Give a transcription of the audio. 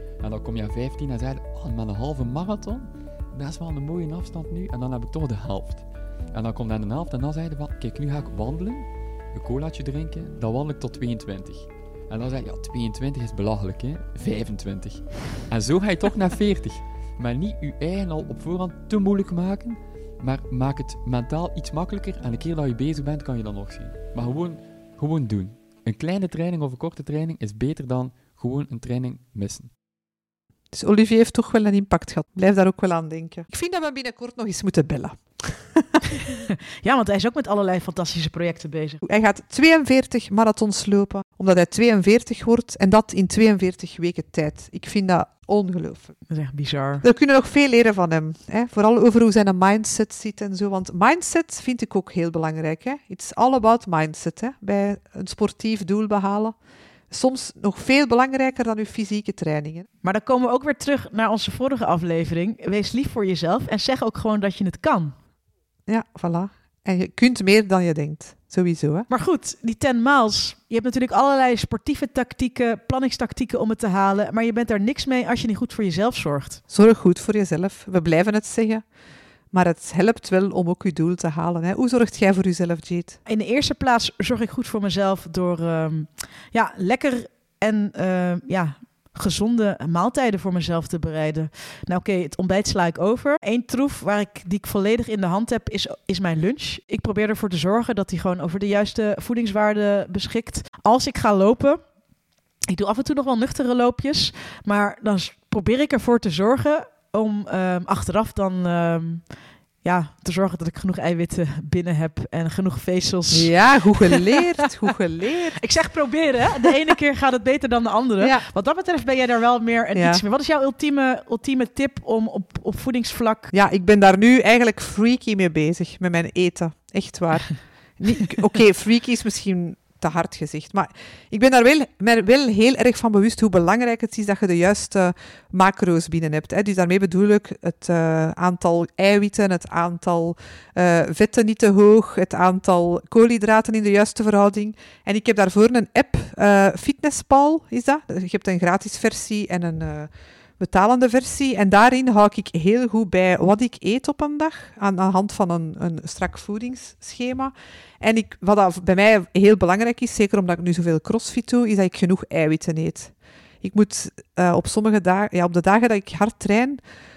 En dan kom je aan 15 en zeg je, oh, met een halve marathon, dat is wel een mooie afstand nu. En dan heb ik toch de helft. En dan komt aan de helft en dan zei je van, kijk, nu ga ik wandelen, een colaatje drinken, dan wandel ik tot 22. En dan zeg je, ja, 22 is belachelijk, hè? 25. En zo ga je toch naar 40. Maar niet je eigen al op voorhand te moeilijk maken, maar maak het mentaal iets makkelijker. En een keer dat je bezig bent, kan je dat nog zien. Maar gewoon, gewoon doen. Een kleine training of een korte training is beter dan gewoon een training missen. Dus Olivier heeft toch wel een impact gehad. Blijf daar ook wel aan denken. Ik vind dat we binnenkort nog eens moeten bellen. ja, want hij is ook met allerlei fantastische projecten bezig. Hij gaat 42 marathons lopen, omdat hij 42 wordt en dat in 42 weken tijd. Ik vind dat ongelooflijk. Dat is echt bizar. We kunnen nog veel leren van hem. Hè? Vooral over hoe zijn mindset zit en zo. Want mindset vind ik ook heel belangrijk. Hè? It's all about mindset hè? bij een sportief doel behalen soms nog veel belangrijker dan uw fysieke trainingen. Maar dan komen we ook weer terug naar onze vorige aflevering. Wees lief voor jezelf en zeg ook gewoon dat je het kan. Ja, voilà. En je kunt meer dan je denkt. Sowieso. Hè? Maar goed, die 10 miles. Je hebt natuurlijk allerlei sportieve tactieken, planningstactieken om het te halen. Maar je bent daar niks mee als je niet goed voor jezelf zorgt. Zorg goed voor jezelf. We blijven het zeggen. Maar het helpt wel om ook je doel te halen. Hè. Hoe zorgt jij voor jezelf, Jade? In de eerste plaats zorg ik goed voor mezelf door uh, ja, lekker en uh, ja, gezonde maaltijden voor mezelf te bereiden. Nou oké, het ontbijt sla ik over. Eén troef waar ik, die ik volledig in de hand heb, is, is mijn lunch. Ik probeer ervoor te zorgen dat die gewoon over de juiste voedingswaarde beschikt. Als ik ga lopen, ik doe af en toe nog wel nuchtere loopjes, maar dan probeer ik ervoor te zorgen om um, achteraf dan um, ja, te zorgen dat ik genoeg eiwitten binnen heb en genoeg vezels. Ja, goed geleerd, goed geleerd. Ik zeg proberen? De ene keer gaat het beter dan de andere. Ja. Wat dat betreft ben jij daar wel meer en ja. iets meer. Wat is jouw ultieme, ultieme tip om op, op voedingsvlak... Ja, ik ben daar nu eigenlijk freaky mee bezig, met mijn eten. Echt waar. Oké, okay, freaky is misschien te hard gezegd. Maar ik ben daar wel, wel heel erg van bewust hoe belangrijk het is dat je de juiste macro's binnen hebt. Hè. Dus daarmee bedoel ik het uh, aantal eiwitten, het aantal uh, vetten niet te hoog, het aantal koolhydraten in de juiste verhouding. En ik heb daarvoor een app, uh, Fitnesspal is dat. Je hebt een gratis versie en een betalende versie. En daarin hou ik heel goed bij wat ik eet op een dag, aan de hand van een, een strak voedingsschema. En ik, wat bij mij heel belangrijk is, zeker omdat ik nu zoveel crossfit doe, is dat ik genoeg eiwitten eet. Ik moet uh, op sommige dagen, ja, op de dagen dat ik hard train,